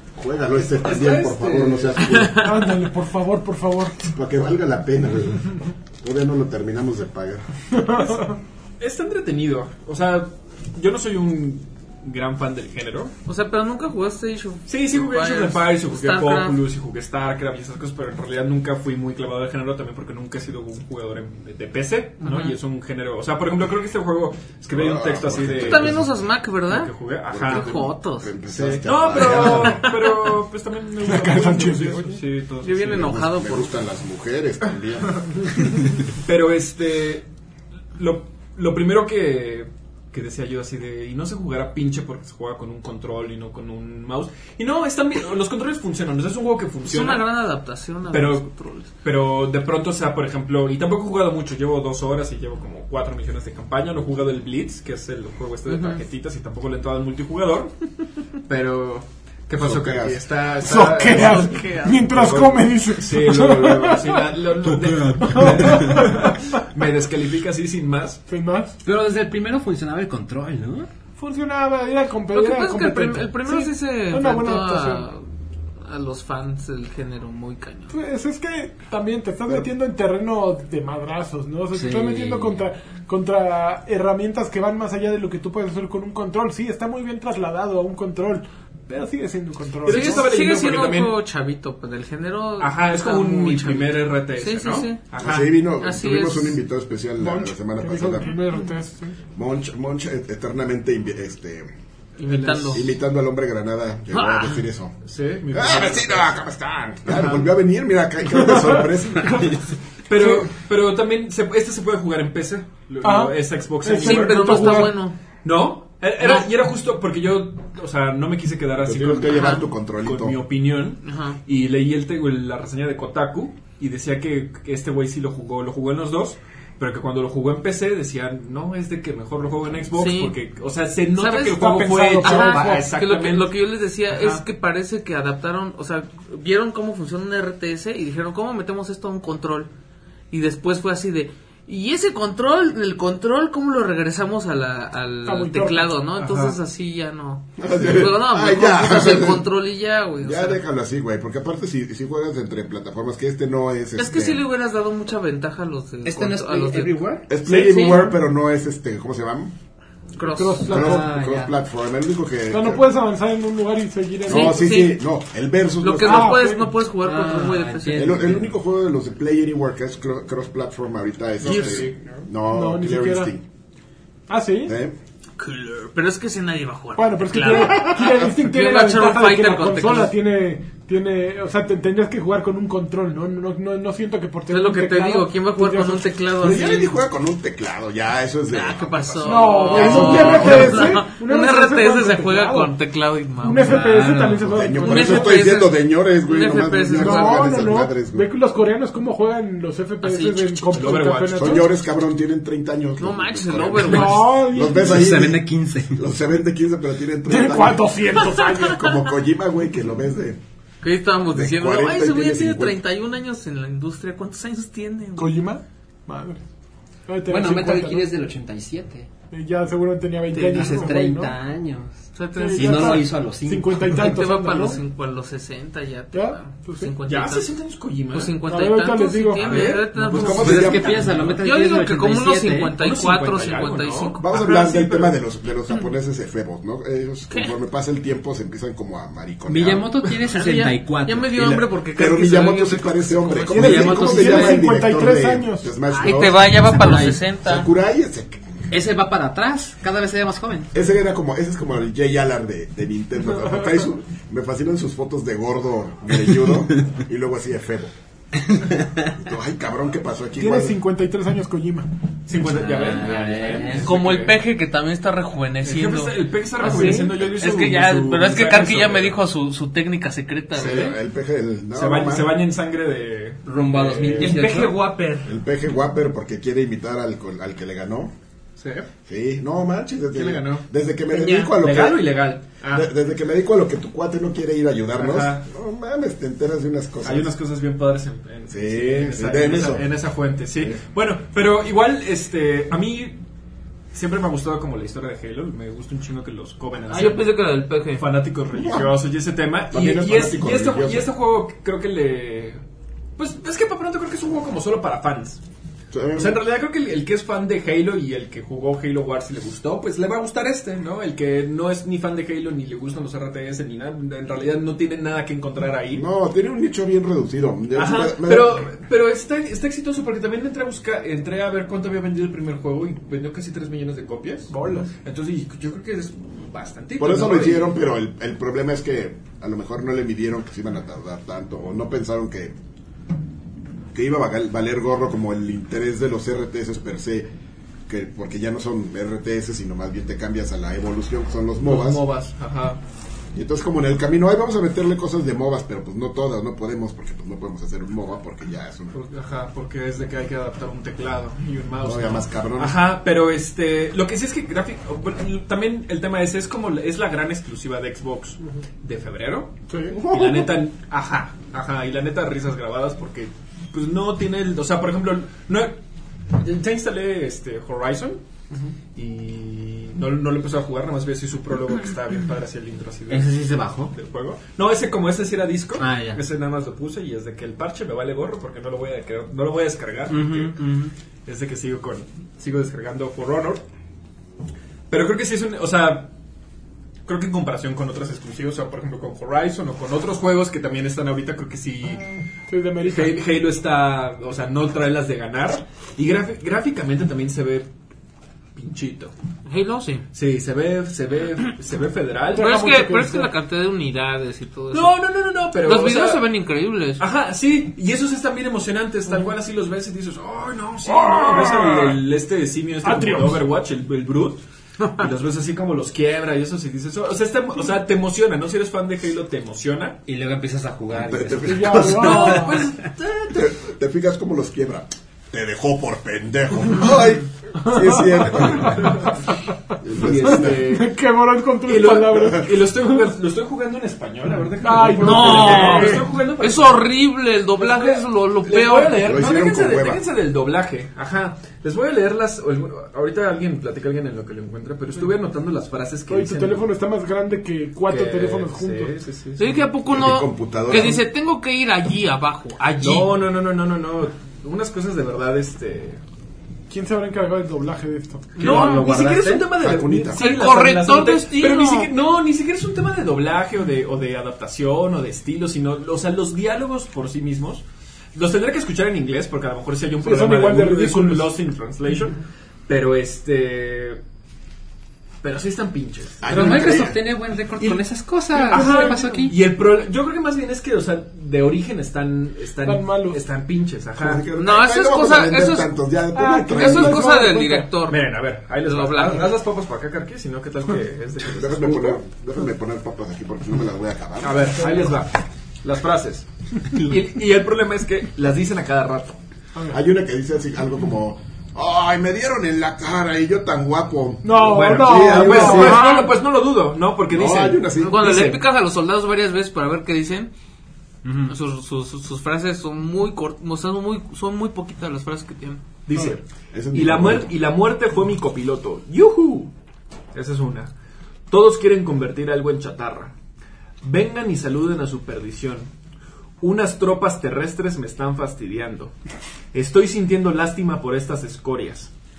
Juégalo este también, por este- favor, no seas culo. Ándale, por favor, por favor. Para que valga la pena, güey. Todavía no lo terminamos de pagar. Está entretenido. O sea, yo no soy un gran fan del género. O sea, pero nunca jugaste Age of Sí, sí jugué Age of Empires, Empires, y jugué Starcraft. Populous, y jugué StarCraft y esas cosas, pero en realidad nunca fui muy clavado del género también porque nunca he sido un jugador en- de PC, ¿no? Y es un género... O sea, por ejemplo, creo que este juego escribí un texto así de... Tú también usas Mac, ¿verdad? que jugué, ajá. Qué jotos. Empezaste a No, pero, pagar. pero pues también me gusta. Carlos mucho, Sánchez, sí, sí, todo Yo bien sí. enojado Me por... gustan las mujeres también. Pero este. Lo, lo primero que, que decía yo así de. Y no se jugará pinche porque se juega con un control y no con un mouse. Y no, están bien. Los controles funcionan. o sea, Es un juego que Es una funciona. gran adaptación a Pero- los controles. Pero de pronto, o sea, por ejemplo, y tampoco he jugado mucho, llevo dos horas y llevo como cuatro misiones de campaña, no he jugado el Blitz, que es el juego este de tarjetitas, y tampoco le he entrado al multijugador. Pero, ¿qué pasó, Soqueas. Karki? Está, está- Soqueas. soqueas. Mientras Luego- come, dice. Sí, luego, luego, sí, la- lo- lo- de- me descalifica así sin más. ¿Sin más? Pero desde el primero funcionaba el control, ¿no? Funcionaba, era, comp Lo que era pasa es que el, prim- competente. el primero sí, se Fue una enfrentó buena a, adaptación. a los fans del género muy cañón. Pues es que también te estás Pero- metiendo en terreno de madrazos, ¿no? O sea, Sí. te estás metiendo contra, contra herramientas que van más allá de lo que tú puedes hacer con un control. Sí, está muy bien trasladado a un control, pero sigue siendo un control. ¿no? Pero de hecho estaba sigue leyendo siendo porque un también- juego chavito, pues del género. Ajá, es está como un muy mi chavito. primer RTS, Sí, sí, ¿no? sí. Ajá. Así Pues vino, Así tuvimos es. un invitado especial la, la Monch, semana que dijo el pasada. primer test, sí. Monch, Monch et- eternamente invi- este, Imitando. imitando al hombre granada, llegó a Ah. decir eso. Sí, mi ¡Ah, primer- vecino! ¿Cómo están? Claro, volvió a venir, mira, ca- creo que sorpresa. Pero, pero también, se- este se puede jugar en PC. Lo- Ajá. lo- es Xbox Ah. Sí, Sí, Anywhere. pero no está jugar. bueno. ¿No? Eh, Era, No. Y era justo porque yo, o sea, no me quise quedar así Tienes con, que llevar tu con mi controlito. opinión. Ajá. Y leí el, te- la reseña de Kotaku y decía que que este güey sí lo jugó, lo jugó en los dos. Pero que cuando lo jugó en PC decían, no, es de que mejor lo juego en Xbox. Sí. Porque, o sea, se nota ¿Sabes? que el Está juego fue pensado hecho. para Ajá, para- Ah, que lo, exactamente. que, lo que yo les decía Ajá. es que parece que adaptaron, o sea, vieron cómo funciona un RTS y dijeron, ¿cómo metemos esto a un control? Y después fue así de, ¿y ese control, el control, cómo lo regresamos a la- Está muy al teclado, no? Entonces Ajá. así ya no. Así de, Pero no, "Ay, mejor ya". usas el control y ya, güey. o Ya sea, déjalo así, güey, porque aparte si, si juegas entre plataformas, que este no es... es este, que sí le hubieras dado mucha ventaja a los de, ¿Este no es a los Play de Everywhere? Es Play Sí, sí. Anywhere, pero no es este, ¿cómo se llama? Cross. Cross, Cross-platform. Ah, cross ya. platform, el único que... O sea, no que- puedes avanzar en un lugar y seguir en No, otro. sí, Sí, sí, sí. no, el versus... Lo no que está. Ah, no puedes, ok. no puedes jugar Ah, contra un güey de entiendo. PC. El, el único juego de los de Play Anywhere que es cro- cross platform ahorita es Gears. este, No, no, ni Killer siquiera. Instinct, Ah, sí. ¿eh? Killer. Pero es que si nadie va a jugar. Bueno, pero es que Claro. tiene, Killer Instinct tiene Yo la voy a echar un ventaja de que fighter la con consola teclas. tiene, tiene, o sea, te- tendrías que jugar con un control, ¿no? No, no, no siento que por Pues Es lo que te digo, ¿quién va a jugar con un teclado? teclado Pero así? Pues ya le juega con un teclado, ya, eso es de... Ah, ¿qué pasó? No, güey, es un RTS. Un No, Un RTS se con juega teclado. con teclado y Un mouse. FPS también se juega con Deño, pues, por Un eso teclado. estoy FPS. diciendo deñores, güey. Un No, mames, FPS, no, no, No, hagan no, esas no. madres, Ve güey. Ah, que los coreanos cómo juegan los FPS Así, en chuchu, compu- Overwatch. campeonatos. Son llores, cabrón, tienen 30 años. No los- manches, los el cabrones. Overwatch. No, Los y- ves ahí. Se vende 15. Los se vende 15, pero tienen 30 tiene años. 400 años. Como Kojima, güey, que lo ves de... Que ahí estábamos De diciendo, 40 ay, ese güey tiene ya tiene 50. 31 años en la industria, ¿cuántos años tiene? güey? ¿Kojima? Madre. Debe tener Bueno, 50, Metal Gear ¿no? es del 87. Eh, Ya seguro tenía 20 Te años. hace ese güey, 30 ¿no? años. O sea, Sí, te- Si ya no está. lo hizo a los 5. 50 y te tantos. va anda, para ¿no? los, cinco- a los 60 ya te ¿Ya? va. Pues sí. 50 y Ya, tantos. 60 años Kojima. Pues A 50 ver, y ahorita les tantos sí digo. tiene, A ver, debe tener pues, unos- ¿cómo Pues es llama? que piénsalo, Metal Yo Gear es digo del que como unos 87. 54, Unos 50 y algo, ¿no? 55. Vamos a Ajá, hablar sí, del pero- tema de los, de los japoneses efebos, ¿no? Ellos, conforme pasa el tiempo, se empiezan como a mariconear. Miyamoto tiene Ah, Ya- Ya 64. me Y dio la- hambre porque Pero creo que se ve Miyamoto bien sí rico. parece hombre. ¿Cómo, Miyamoto Miyamoto sí se llama tiene el director 53 de, años. de Smash Ahí Bros? te va, ya va para los Sakurai. 60. Sakurai, ese, Ese va para atrás, cada vez se ve más joven. ese era como, ese es como el Jay Allard de, de Nintendo. o sea, trae su- me fascinan sus fotos de gordo, greñudo, y luego así efebo. Y tú, Ay, cabrón, ¿qué pasó aquí? Tiene Igual- 53 años Kojima. 50, ya ven. Ah, ya ven. ves. Como el que- peje que también está El rejuveneciendo. jefe está- el peje está ¿Ah, sí? rejuveneciendo, yo vi Es su- que ya, su pero es que mensaje Karki ya sobre- me dijo su, su técnica secreta. Sí, güey. el peje del- no, ¿eh? Se baña, mamá. se baña en sangre de. Rumbo a de- 2018. El peje guaper. El peje Whopper porque quiere imitar al, col- al que le ganó. Sí. Sí, no manches, desde, ¿Quién le ganó? desde que me Peña. dedico a lo ¿Legal o que ilegal? Ah, de- desde que me dedico a lo que tu cuate no quiere ir a ayudarnos. Ajá. No mames, te enteras de unas cosas. hay unas cosas bien padres en, en- Sí, en, sí, esa, de en eso. esa- en esa fuente, sí. Sí. Bueno, pero igual, este, a mí siempre me ha gustado como la historia de Halo. Me gusta un chingo que los jóvenes Ah, yo pensé que era del peje. fanáticos religiosos y ese tema. Y, También es y es- fanático y este, religioso. y este juego creo que le... Pues es que para pronto creo que es un juego como solo para fans. Sí. O sea, Pues en realidad creo que el, el que es fan de Halo y el que jugó Halo Wars y le gustó, pues le va a gustar este, ¿no? El que no es ni fan de Halo ni le gustan los RTS ni nada, en realidad no tiene nada que encontrar ahí. No, tiene un nicho bien reducido. Ajá, Me- me- pero, pero está, está exitoso porque también entré a buscar, entré a ver cuánto había vendido el primer juego y vendió casi 3 millones de copias. Bolas. Entonces y yo creo que es bastante. Por eso ¿no? lo Y- hicieron, pero el, el problema es que a lo mejor no le midieron que se iban a tardar tanto o no pensaron que que iba a vagal- valer gorro como el interés de los RTS per se, que porque ya no son RTS, sino más bien te cambias a la evolución, que son los Los MOBAs. MOBAs, ajá. Y entonces como en el camino, ay, vamos a meterle cosas de MOBAs, pero pues no todas, no podemos, porque pues no podemos hacer un MOBA porque ya es una Por- Ajá, porque es de que hay que adaptar un teclado y un mouse. todavía más cabrón. Ajá, pero este, lo que sí es que gráfico, también el tema es, es como, la- es la gran exclusiva de Xbox de febrero. Y la neta, ajá, ajá, y la neta risas grabadas porque pues no tiene el, o sea, por ejemplo, no ya instalé este Horizon Y no, no lo empezó a jugar, nada más vi así su prólogo que estaba bien padre, así el intro así de- Ese sí se bajó. del juego. No, ese como ese sí era disco. Ah, ya. Ese nada más lo puse y es de que el parche me vale gorro porque no lo voy a, crear- no lo voy a descargar. Ujú, porque ujú. Es de que sigo con sigo descargando For Honor. Pero creo que sí es un, o sea, creo que en comparación con otras exclusivas, o sea, por ejemplo con Horizon o con otros juegos que también están ahorita, creo que sí Sí, de Merita. Halo, Halo está, o sea, no trae las de ganar y graf- gráficamente también se ve pinchito. Halo, sí. Sí, se ve se ve se ve federal. Pero es, mucho que, que pero es que desear. la cantidad de unidades y todo eso. No, no, no, no, no, pero Los o videos sea, se ven increíbles. Ajá, sí, y esos están bien emocionantes, tal cual así los ves y dices, oh, no, sí, no, ves el, el- este simio, este como de Atrios. Overwatch, el, el Brute, y los ves así como los quiebra y eso, y dices, oh, o, sea, está- o sea, te emociona, ¿no? Si eres fan de Halo, te emociona. Y luego empiezas a jugar. y Pero te dices, Y ya, fijas- no. pues, te, te fijas cómo los quiebra. Te dejó por pendejo. Ay, sí es cierto. Y, este, Qué morón con tus y lo, palabras. y lo estoy, jugando, lo estoy jugando en español, la verdad. Ay, No, Lo estoy jugando para- es horrible, el doblaje es lo, lo Les voy a peor. leer- Lo no, hicieron déjense, con de- hueva. déjense del doblaje. Ajá. Les voy a leer las. o el- Ahorita alguien platica alguien en lo que lo encuentra, pero estuve anotando las frases que Oye, tu dicen. teléfono está más grande que cuatro que- teléfonos sí, juntos. sí, sí, sí. Sí, que a poco Mi no. computadora. Que dice, tengo que ir allí abajo, allí. No, no, no, no, no, no, no. Unas cosas de verdad, este. ¿Quién se habrá encargado del doblaje de esto? No, ¿Lo- lo ni siquiera es guardaste? un tema de Facunita. sí, El las- corrector las anoté, destino. Pero ni siquiera, no, ni siquiera es un tema de doblaje o de, o de adaptación o de estilo, sino, o sea, los diálogos por sí mismos. Los tendré que escuchar en inglés porque a lo mejor si hay un Sí, problema son igual de un- es un ridículos. loss in translation, pero este pero sí están pinches. Ay, Pero no me Microsoft creía. tiene buen récord Y- con esas cosas. Ah, Ajá, ¿Qué pasó aquí? Y el pro, yo creo que más bien es que, o sea, de origen están están Están malos. están pinches, ajá. No, eso Ay, es vamos cosa- a vender eso es- tantos, ya, después Ah, me traen. Eso es Las cosa manos, del nunca. director. Miren, a ver, ahí les El va. doblaje. Haz las papas para acá, Carqui, si no, ¿qué tal que es de que les Déjame poner, déjame poner papas aquí porque no me las voy a acabar. A ver, ahí les va. Las frases. Y, y el problema es que las dicen a cada rato. Hay una que dice así, algo como, ay, me dieron en la cara y yo tan guapo. No, bueno, no, sí, no. algo pues, así. pues, no, lo- pues no lo dudo, ¿no? Porque No, dicen. hay una así. Cuando le dicen, picas a los soldados varias veces para ver qué dicen, sus, sus- sus- sus frases son muy cortas, son muy, son muy poquitas las frases que tienen. Dice. Ese es mi Y la, muer- favorito. y la muerte fue mi copiloto. ¡Yuhu! Esa es una. Todos quieren convertir algo en chatarra. Vengan y saluden a su perdición. Unas tropas terrestres me están fastidiando. Estoy sintiendo lástima por estas escorias.